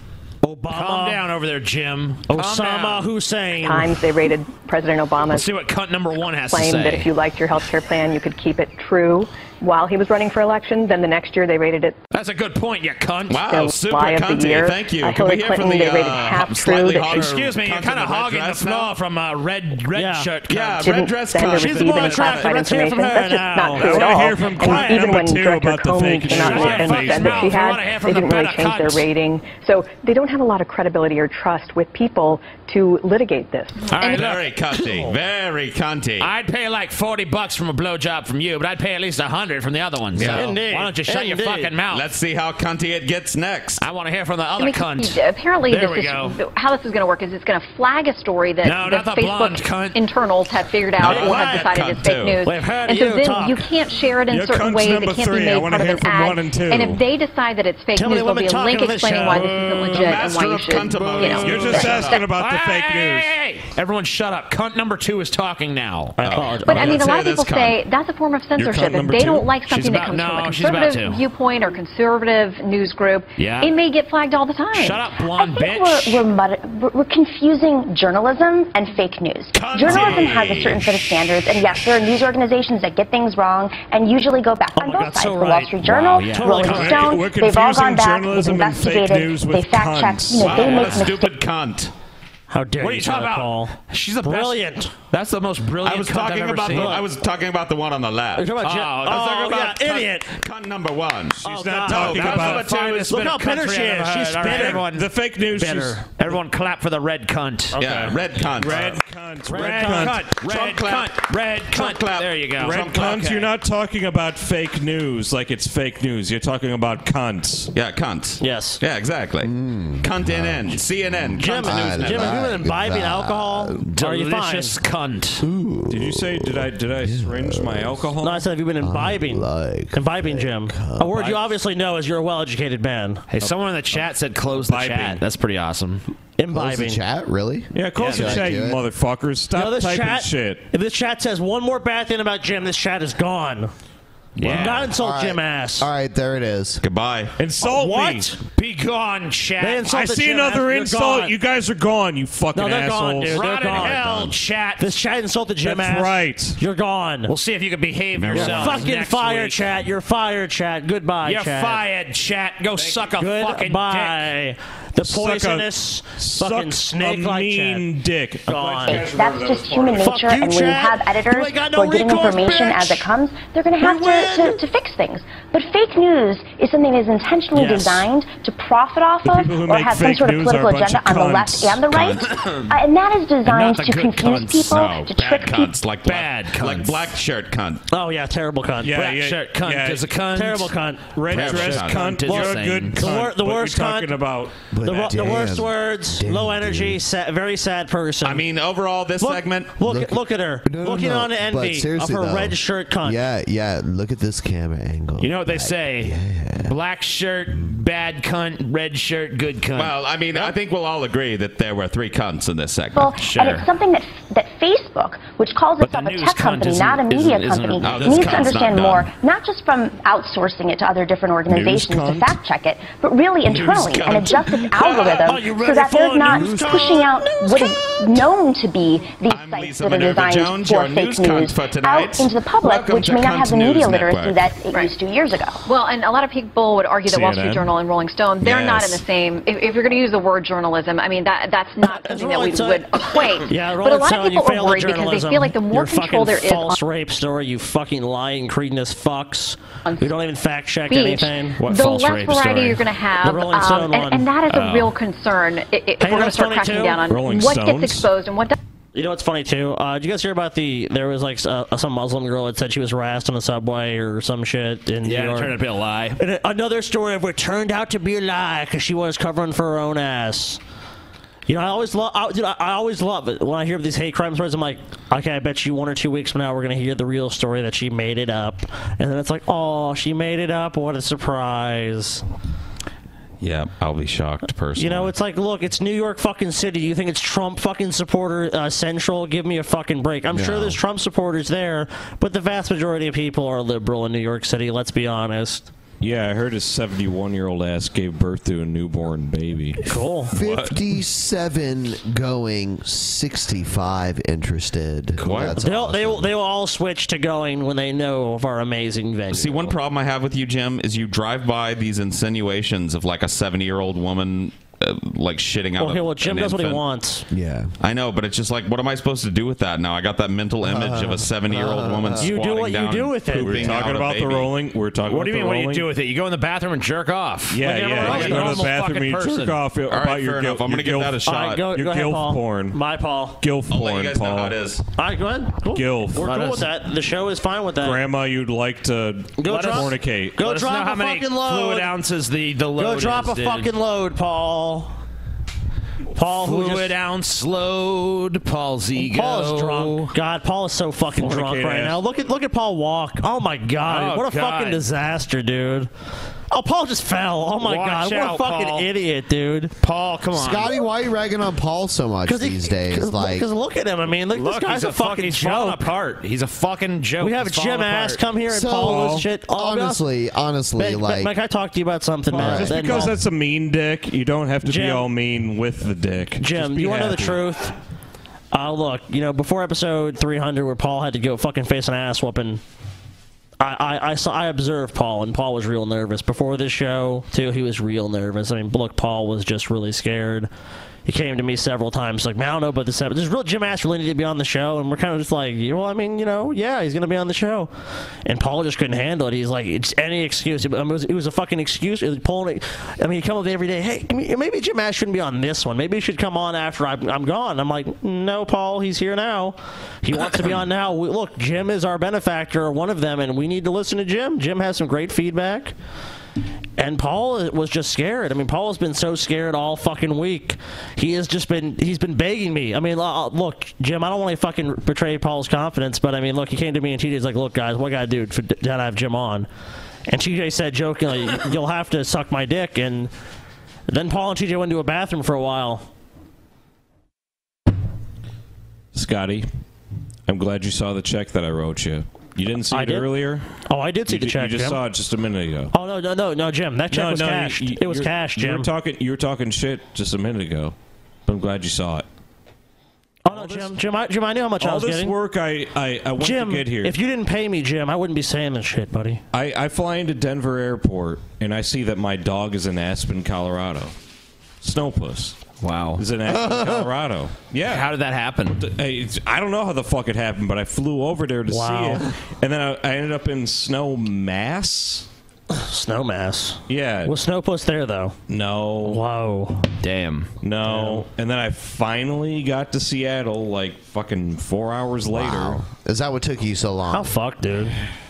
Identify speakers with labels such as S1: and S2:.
S1: Obama.
S2: Calm down over there, Jim.
S1: Osama Hussein.
S3: times they rated President
S2: Let's see
S3: Obama's
S2: what cunt number one has to
S3: claim that if
S2: say.
S3: you liked your health care plan, you could keep it true while he was running for election. Then the next year, they rated it
S2: That's a good point, you cunt.
S3: Wow, The super lie of the cunty. year. Thank you. Uh, Can Hillary we hear from Clinton, the, they rated uh, half slightly true that hotter she-
S2: Excuse me, you're
S3: cunt
S2: kind
S3: in
S2: of
S3: the red
S2: hogging the
S3: dress
S2: floor from uh, red red shirt. Cunt.
S3: Yeah, Didn't red dress send or cunt. receive
S2: She's the one
S3: any
S2: attractive.
S3: classified
S2: Let's hear from her
S3: information. That's just
S2: now.
S3: not true at all. And even when Director Comey came out
S2: Shut
S3: and
S2: your
S3: said
S2: fucking
S3: that she
S2: mouth. We wanna hear
S3: had,
S2: from
S3: they
S2: the
S3: didn't really
S2: better
S3: change their
S2: cunts.
S3: rating. So they don't have a lot of credibility or trust with people to litigate this.
S4: All right, very cunty. Very cunty.
S2: I'd pay like 40 bucks from a blowjob from you, but I'd pay at least 100 from the other one.
S4: Yeah.
S2: So why don't you shut your fucking mouth?
S4: Let's see how cunty it gets next.
S2: I want to hear from the
S5: I
S2: other
S5: mean,
S2: cunt.
S5: Apparently,
S2: there
S5: this
S2: we
S5: is,
S2: go.
S5: how this is going to work is it's going to flag a story that,
S2: No,
S5: that
S2: not the blonde
S5: Facebook internals have figured out
S2: Not
S5: or have
S2: that
S5: decided
S2: cunt,
S5: is fake
S2: too.
S5: news.
S2: We've heard
S5: and so
S2: you
S5: then
S2: talk.
S5: you can't share it in
S2: Your cunt's
S5: certain ways that
S2: number
S5: can't
S2: three.
S5: be
S2: I
S5: made
S2: wanna
S5: part of
S2: hear
S5: an
S2: from
S5: ad.
S2: one and two.
S5: if they decide that it's fake
S2: Tell me
S5: news,
S2: the
S5: there'll
S2: women
S5: be a
S2: talking
S5: link
S2: on this
S5: explaining
S2: show.
S5: why this isn't legit and why you should. You know,
S2: You're just
S5: that-
S2: asking
S5: that-
S2: about the fake news. Everyone shut up. Cunt number two is talking now.
S5: Oh,
S4: Oh,
S5: But I mean, a lot of people say that's a form of censorship. If
S2: number
S5: they
S2: two?
S5: don't like
S2: She's
S5: something
S2: about-
S5: that comes from
S2: no,
S5: a
S2: she's about
S5: conservative
S2: to.
S5: viewpoint or conservative news group,
S2: Yeah.
S5: it may get flagged all the time.
S2: Shut up, blonde
S6: I think We're, we're, mud- we're confusing journalism and fake news. Journalism has a certain set of standards, and yes, there are news organizations that get things wrong and usually go back on both sides. so the Wall right. Street Journal, Wow, yeah. Rolling Totally. Stone, We're they've all confusing gone back, they've journalism and fake investigated, news they with fact-checked, you know,
S4: Wow,
S6: they
S4: what
S6: make
S4: a
S6: mistakes.
S4: stupid cunt.
S1: How dare
S4: What are
S1: you
S4: you talking
S1: try to
S4: about?
S1: call.
S4: She's the
S1: brilliant.
S4: That's the most brilliant. I was
S1: cunt I've
S4: talking
S1: ever
S4: about
S1: seen.
S4: the. I was talking about the one on the left.
S1: You're talking about Je-
S4: oh, I was talking
S1: oh,
S4: about
S1: yeah,
S4: cunt-
S1: idiot.
S4: Cunt number one. She's
S1: not
S2: Oh,
S1: God. talking
S4: cunt
S1: about
S4: number two
S1: finest
S4: is
S1: bit
S4: been
S1: of
S4: a
S1: country
S4: country
S1: I've
S4: I've
S1: ever
S4: heard.
S1: heard.
S4: All right,
S1: bitter.
S4: everyone-
S1: The fake news, she's-
S2: Bitter. Everyone clap for the red cunt.
S4: Yeah, red cunt. Red cunt.
S2: Red,
S4: Red
S2: cunt.
S4: cunt.
S2: Red
S4: Trump
S2: cunt.
S4: clap.
S2: Red cunt. There you go.
S7: Red cunts, you're not talking about fake news like it's fake news. You're talking about cunts.
S4: Yeah, cunts.
S1: Yes.
S4: Yeah, exactly. Cunt NN, CNN,
S1: Jim,
S4: cunt news
S1: Jim,
S4: network.
S1: have you been imbibing alcohol? Are you fine?
S4: Uh, Delicious
S2: cunt.
S7: Did you say? Did I? Did I syringe my alcohol?
S1: No, I said, have you been imbibing? imbibing, Jim. A word you obviously know is you're a well educated man.
S2: Hey, someone in the chat said close the chat. That's pretty awesome.
S1: Imbibing.
S8: really?
S7: Yeah, close the chat, you motherfuckers. Stop
S1: this
S7: typing
S1: chat,
S7: shit.
S1: If this chat says one more bad thing about Jim, this chat is gone. Do Not insult
S8: All right.
S1: Jim ass.
S8: All right, there it is.
S4: Goodbye.
S7: Insult me.
S1: What?
S2: Be gone, chat.
S1: They
S7: I
S1: insulted
S7: see
S1: Jim
S7: another
S1: after you're
S7: insult.
S1: gone.
S7: You guys are gone. You fucking
S1: No, they're gone,
S7: assholes.
S1: dude. They're gone.
S2: chat.
S1: This chat insulted Jim
S7: That's
S1: ass.
S7: right.
S1: You're gone.
S2: We'll see if you can behave
S1: You're
S2: yourself.
S1: fucking
S2: next
S1: fire
S2: week.
S1: chat. You're fire chat. Goodbye,
S2: You're
S1: chat.
S2: fired, chat. Go suck a fucking
S1: Goodbye. The
S2: Suck a-
S1: poisonous
S2: suck
S1: fucking
S2: a
S1: snake like
S7: mean
S1: chat.
S7: dick.
S1: Gone.
S6: That's just human
S1: Fuck
S6: nature,
S1: you,
S6: and when you
S1: Chad.
S6: have editors
S1: You ain't got no
S6: who are getting
S1: recourse,
S6: information
S1: bitch.
S6: as it comes, they're going to have to, to, to fix things. But fake news is something that is intentionally Yes. designed to profit off The of people who or make have some fake sort of news are a political bunch agenda of on the left cunts. and the right,
S4: Cunts.
S6: uh, and that is designed
S4: the
S6: to
S4: good
S6: confuse
S4: cunts.
S6: people,
S4: No,
S6: to
S4: bad
S6: trick people.
S4: cunts, like bad cunts. like black shirt cunt.
S1: Oh yeah, terrible cunt.
S2: Yeah, Black yeah, shirt cunt yeah. is a cunt.
S1: Terrible cunt.
S2: Red Terrible dress cunt. cunt is
S1: Well,
S2: the same.
S1: The, wor- the
S2: What you
S1: worst
S2: talking
S1: cunt.
S7: about?
S1: The, wo-
S4: But
S1: the worst
S4: damn.
S1: words. low energy. Sad, very sad person. I
S4: mean, overall, this segment.
S1: Look, look, at her. looking on to
S8: but
S1: envy of
S8: seriously,
S1: her
S8: though,
S1: red shirt cunt.
S8: Yeah, yeah. Look at this camera angle.
S2: You know what they say? Black shirt, bad cunt. Red shirt, good cunt.
S4: Well, I mean, I think we'll all agree that there were three cunts in this
S6: people,
S4: segment.
S6: And it's something that that Facebook, which calls itself a
S4: news
S6: tech
S4: con
S6: company,
S4: isn't-
S6: not a media
S4: isn't- isn't-
S6: company,
S4: no, this
S6: needs
S4: con's
S6: to understand
S4: not
S6: more,
S4: done.
S6: not just from outsourcing it to other different organizations to
S4: con.
S6: fact check it, but really
S4: News
S6: internally
S4: con.
S6: and adjust its
S4: Are you
S6: algorithm so
S4: ready
S6: that
S4: for
S6: there's
S4: a
S6: not
S4: news
S6: pushing out what is known to be these sites
S4: Lisa
S6: that are
S4: Minerva
S6: designed
S4: Jones,
S6: for
S4: your news
S6: fake
S4: cunt
S6: news
S4: for
S6: out
S4: tonight.
S6: into the public,
S4: Welcome
S6: which
S4: to
S6: may not have
S4: Cunt
S6: the media
S4: News
S6: literacy
S4: Network.
S6: that it used two years ago.
S5: Well, and a lot of people would argue that Wall Street
S6: CNN.
S5: Journal and Rolling Stone, they're not in the
S6: Yes.
S5: same. If, if you're going to use the word journalism, I mean, that that's not something that we
S1: Rolling Stone-
S5: would equate.
S1: Yeah,
S5: but a
S1: Rolling
S5: lot
S1: Stone,
S5: of
S1: you
S5: people are
S1: failed at
S5: worried
S1: journalism.
S5: because they feel like the more
S1: Your
S5: control
S1: fucking
S5: there is on
S1: false rape story, you fucking lying, cretinous fucks. We don't even fact check
S5: speech,
S1: anything.
S5: the less variety you're going to
S1: The
S5: have,
S1: Rolling Stone
S5: um, and,
S1: one.
S5: and that is a
S1: Oh.
S5: real concern i- i- if we're going to
S1: Haters
S5: start cracking
S1: 22?
S5: down on
S1: Rolling
S5: what
S1: Stones?
S5: gets exposed and what doesn't.
S1: You know what's funny too? Uh, did you guys hear about the? There was like s- uh, some Muslim girl that said she was harassed on the subway or some shit in
S2: Yeah,
S1: New
S2: it
S1: York.
S2: turned out to be a lie.
S1: And a- another story of it turned out to be a lie because she was covering for her own ass. You know, I always love, I, dude, I, I always love it when I hear of these hate crime stories. I'm like, okay, I bet you one or two weeks from now we're gonna hear the real story that she made it up, and then it's like, oh, she made it up. What a surprise!
S4: Yeah, I'll be shocked personally.
S1: You know, it's like, look, it's New York fucking city. You think it's Trump fucking supporter uh, central? Give me a fucking break. I'm sure
S4: No.
S1: there's Trump supporters there, but the vast majority of people are liberal in New York City. Let's be honest.
S7: Yeah, I heard a 71 year old ass gave birth to a newborn baby.
S1: Cool.
S8: 57 going, 65 interested. That's
S1: They'll, they will they will all switch to going when they know of our amazing venue.
S4: See, one problem I have with you, Jim, is you drive by these insinuations of like a 70 year old woman uh, like shitting out.
S1: Okay,
S4: a-
S1: well, Jim
S4: an
S1: does what he
S4: infant.
S1: wants.
S8: Yeah.
S4: I know, but it's just like, what am I supposed to do with that now? I got that mental image of
S7: Uh,
S4: a 70 year old woman.
S7: uh, You do
S4: squatting
S7: what you
S4: down
S7: do with it.
S4: pooping
S7: We're talking
S4: out a
S7: about the
S4: baby.
S7: rolling- we're talking
S2: What do you mean? What do you do with it? You go in the bathroom and jerk off.
S7: Yeah,
S2: Like
S7: yeah.
S2: everyone else,
S7: You
S2: a
S7: go to the
S2: normal
S7: bathroom
S2: fucking
S7: and you jerk
S2: person.
S7: off about All right, your fair guilt- enough. I'm your gonna give guilf- that a shot.
S1: All right, go,
S7: Your
S1: go ahead,
S7: guilt
S1: Paul.
S7: porn.
S1: My Paul.
S7: Gilf
S4: I'll let you
S7: porn,
S4: guys know
S7: Paul.
S4: how it is.
S1: All right, go ahead. Cool.
S7: Gilf.
S1: We're
S7: Let
S1: cool with
S7: us-
S1: that. The show is fine with that.
S7: Grandma, you'd like to
S1: Go
S7: let us
S1: drop-
S7: fornicate.
S1: go
S2: Let us know
S1: drop
S2: how
S1: a
S2: many
S1: fucking
S2: fluid
S1: load.
S2: ounces the the load
S1: Go drop
S2: is,
S1: a
S2: dude.
S1: fucking load, Paul. Paul, who
S2: fluid
S1: just-
S2: ounce load. Paul's ego.
S1: Paul is drunk. God, Paul is so fucking drunk
S2: Fornicate
S1: right
S2: ass.
S1: now. Look at look at Paul walk. Oh my god,
S2: Oh,
S1: what a
S2: God.
S1: fucking disaster, dude. Oh, Paul just fell. Oh my
S2: Watch
S1: god,
S2: out,
S1: what a fucking
S2: Paul.
S1: idiot, dude.
S2: Paul, come
S8: Scotty, why are you ragging on Paul so much
S1: he-
S8: these days?
S1: Because
S8: like,
S1: look at him. I mean, look, this
S2: Look,
S1: guy's
S2: he's
S1: a,
S2: a fuck-
S1: fucking
S2: he's falling
S1: joke.
S2: apart. He's a fucking joke.
S1: We have
S2: He's falling
S1: Jim Ass
S2: apart.
S1: come here and
S8: So,
S1: Paul this shit. I'll be honest-
S8: honestly, honestly,
S1: Mike,
S8: like,
S1: Mike, I talked to you about something, man.
S7: Just
S1: Then-
S7: because that's a mean dick, you don't have to be
S1: Jim.
S7: all mean with the dick.
S1: Jim, do you want to know the truth? Uh, look, you know, before episode 300, where Paul had to go fucking face an ass whooping, I, I, I saw, I observed Paul, and Paul was real nervous. Before this show, too, he was real nervous. I mean, look, Paul was just really scared. He came to me several times, like, man, I don't know about this episode. This real Jim Ass really needed to be on the show, and we're kind of just like, you know, I mean, you know, yeah, he's gonna be on the show. And Paul just couldn't handle it. He's like, it's any excuse. I mean, it, was, it was a fucking excuse. It was pulling it- I mean, he come up every day. Hey, I mean, maybe Jim Ash shouldn't be on this one. Maybe he should come on after I'm, I'm gone. I'm like, no, Paul, he's here now. He wants to be on now. We, look, Jim is our benefactor, one of them, and we need to listen to Jim. Jim has some great feedback. And Paul was just scared. I mean, Paul has been so scared all fucking week. He has just been, he's been begging me. I mean, uh, look, Jim, I don't want to fucking betray Paul's confidence, but I mean, look, he came to me and TJ's like, look, guys, what do I got to do for, to have Jim on? And TJ said jokingly, you'll have to suck my dick. And then Paul and TJ went to a bathroom for a while.
S7: Scotty, I'm glad you saw the check that I wrote you. You didn't see
S1: I
S7: it
S1: did.
S7: earlier.
S1: Oh, I did see
S7: you,
S1: the
S7: ju-
S1: check,
S7: You just
S1: Jim.
S7: saw it just a minute ago.
S1: Oh, no, no, no, no, Jim. That check was cashed. it was
S7: you're-
S1: cashed,
S7: You
S1: Jim.
S7: were talking. You were talking shit just a minute ago. But I'm glad you saw it.
S1: Oh, no, Jim, Jim, I, Jim, I knew how much I
S7: all
S1: was
S7: this
S1: getting.
S7: work I I, I went
S1: Jim,
S7: to get here.
S1: if you didn't pay me, Jim, I wouldn't be saying this shit, buddy.
S7: I, I fly into Denver Airport and I see that my dog is in Aspen, Colorado. Snowpuss. Wow. Is in Aspen, Colorado. Yeah. How did that happen? I don't know how the fuck it happened, but I flew over there to
S1: Wow.
S7: see it. And then I, I ended up in Snow Mass.
S1: Snow Mass.
S7: Yeah.
S1: Was Snowpuss there, though?
S7: No.
S1: Wow.
S7: Damn. No. And then I finally got to Seattle like fucking four hours later.
S8: Is that what took you so long? How
S1: fuck, dude?